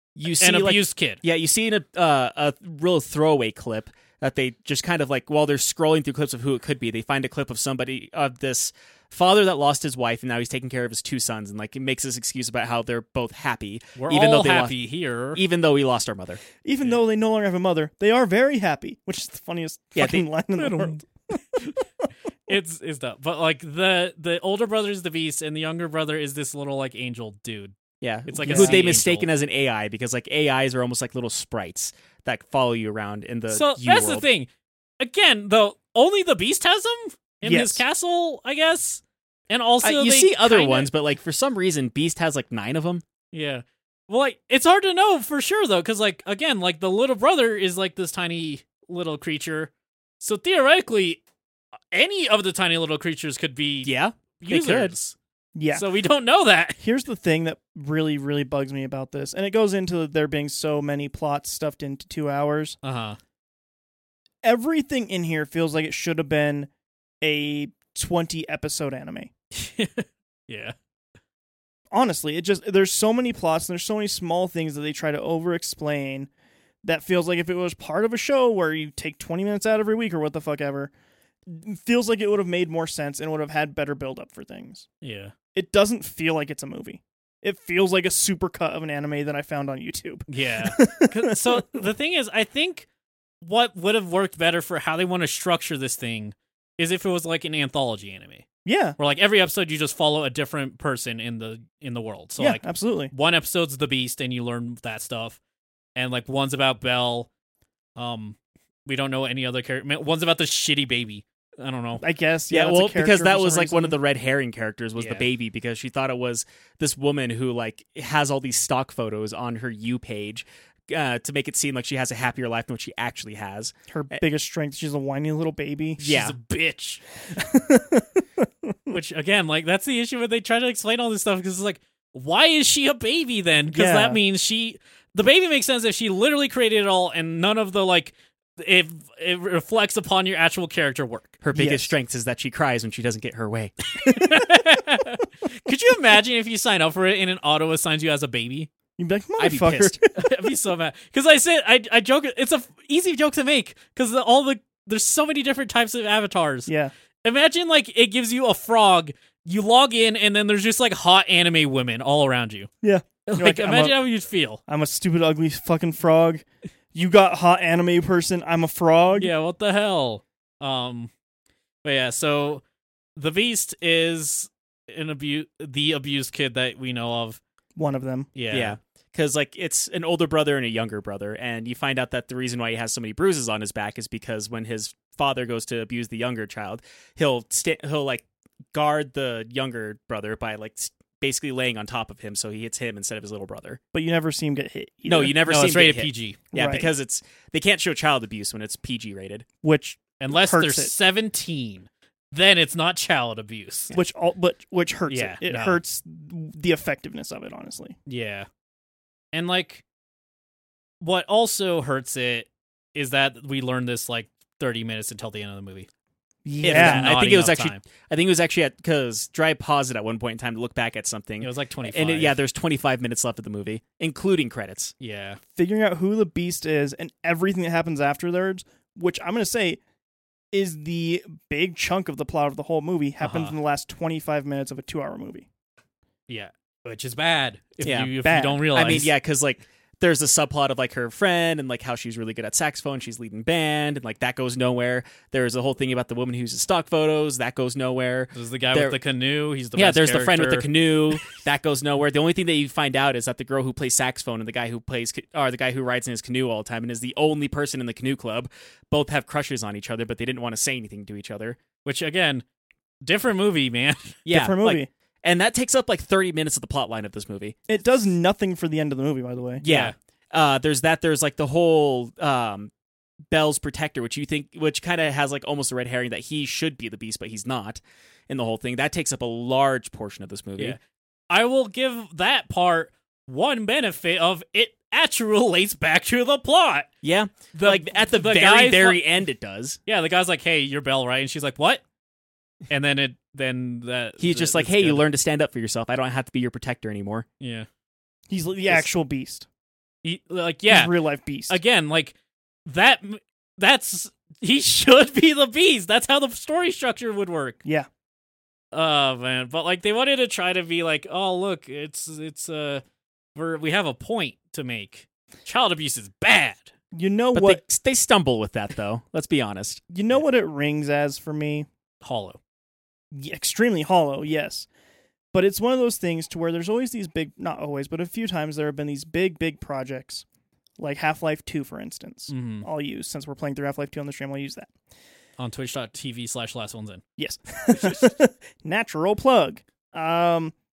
you see an like, abused kid. Yeah, you see in a uh, a real throwaway clip that they just kind of like while they're scrolling through clips of who it could be, they find a clip of somebody of this father that lost his wife and now he's taking care of his two sons and like it makes this excuse about how they're both happy We're even all though they happy here. lost, even though we lost our mother. Even though they no longer have a mother, they are very happy, which is the funniest Yeah, fucking they- line in I the don't- world. it's it's that but like the the older brother is the beast and the younger brother is this little like angel dude Yeah, It's like a who sea they angel. mistaken as an AI because like AIs are almost like little sprites that follow you around in the so you that's world. the thing again though only the beast has them in his Yes. castle i guess and Uh, also you they see other kinda- ones, but like for some reason, Beast has like nine of them. yeah well like it's hard to know for sure though because like again like the little brother is like this tiny little creature so theoretically any of the tiny little creatures could be Yeah, they could. users Yeah. so we don't know that Here's the thing that really, really bugs me about this, and it goes into there being so many plots stuffed into two hours. uh-huh Everything in here feels like it should have been a 20 episode anime. yeah Honestly, it just there's so many plots and there's so many small things that they try to over explain that feels like if it was part of a show where you take 20 minutes out every week or what the fuck ever, feels like it would have made more sense and would have had better build up for things. yeah It doesn't feel like it's a movie. It feels like a supercut of an anime that I found on YouTube. Yeah. 'Cause- so the thing is, I think what would have worked better for how they want to structure this thing is if it was like an anthology anime, Yeah. where like every episode you just follow a different person in the in the world. So yeah, like absolutely. one episode's the Beast, and you learn that stuff, and like one's about Belle. Um, we don't know any other character. One's about the shitty baby. I don't know. I guess. Yeah, Yeah, that's a well, because character that for was some like one of reason. the red herring characters was the Yeah. baby because she thought it was this woman who like has all these stock photos on her you page uh, to make it seem like she has a happier life than what she actually has. her biggest strength. She's a whiny little baby. yeah. She's a bitch. Which again, like that's the issue when they try to explain all this stuff because it's like, why is she a baby then? Because Yeah. that means she, the baby makes sense if she literally created it all and none of the like, if it reflects upon your actual character work. Her biggest Yes. strength is that she cries when she doesn't get her way. Could you imagine if you sign up for it and an auto assigns you as a baby? You'd be like, I'd be motherfucker. pissed. I'd be so mad because I said I I joke it's a f- easy joke to make because all the there's so many different types of avatars. yeah, Imagine like it gives you a frog, you log in, and then there's just like hot anime women all around you. yeah. You're Like, I'm imagine a- how you'd feel. I'm a stupid, ugly fucking frog. You got hot anime person. I'm a frog. Yeah, what the hell? Um, but yeah, so the beast is an abu- the abused kid that we know of. One of them. Yeah, Yeah. Because like it's an older brother and a younger brother, and you find out that the reason why he has so many bruises on his back is because when his father goes to abuse the younger child, he'll sta he he'll like guard the younger brother by like s basically laying on top of him, so he hits him instead of his little brother. But you never see him get hit. Either, No, you never no, see it's him get rated hit. PG Yeah, Right. because it's they can't show child abuse when it's PG rated. which unless Hurts they're it. 17. Then it's not child abuse. which all but which hurts. Yeah, it, it no. hurts the effectiveness of it. Honestly, Yeah. And like what also hurts it is that we learned this like 30 minutes until the end of the movie. yeah. Not I think it was enough actually- time. I think it was actually at because Dry paused it at one point in time to look back at something, it was like 25. and it, yeah, there's 25 minutes left of the movie, including credits. yeah. Figuring out who the beast is and everything that happens afterwards, which I'm gonna say is the big chunk of the plot of the whole movie, happens Uh-huh. in the last 25 minutes of a two-hour movie. Yeah. Which is bad if Yeah, you if bad. you don't realize. I mean, yeah, because like there's a subplot of like her friend and like how she's really good at saxophone, she's leading band, and like that goes nowhere. There's a whole thing about the woman who uses stock photos, that goes nowhere. There's the guy there- with the canoe, he's the yeah, best there's the friend with the character. canoe, that goes nowhere. The only thing that you find out is that the girl who plays saxophone and the guy who plays ca- or the guy who rides in his canoe all the time and is the only person in the canoe club both have crushes on each other, but they didn't want to say anything to each other. which again, different movie, man. Yeah, Different like- movie. and that takes up like 30 minutes of the plot line of this movie. It does nothing for the end of the movie, by the way. Yeah. Uh, there's that. There's like the whole um, Bell's protector, which you think, which kind of has like almost a red herring that he should be the beast, but he's not. In the whole thing, that takes up a large portion of this movie. Yeah. I will give that part one benefit of it actually relates back to the plot. Yeah. The- like at the, the very guy very end, it does. Yeah, the guy's like, "Hey, you're Belle, right?" And she's like, "What?" And then it, then that He's th- just like, it's "Hey, good. you learn to stand up for yourself. I don't have to be your protector anymore." Yeah, He's the Yes. actual beast. he, like He's yeah, real life beast. again, like that. m- That's he should be the beast. That's how the story structure would work. yeah. Oh man, but like they wanted to try to be like, "Oh look, it's it's uh, we're we have a point to make. Child abuse is bad." You know But what they they stumble with that though. Let's be honest. you know what it rings as for me? Hollow. Y- Extremely hollow, yes. But it's one of those things to where there's always these big not always, but a few times there have been these big, big projects, like Half Life Two, for instance. Mm-hmm. I'll use since we're playing through Half Life Two on the stream, I'll use that. On twitch.tv slash last ones in. Yes. Natural plug. Um,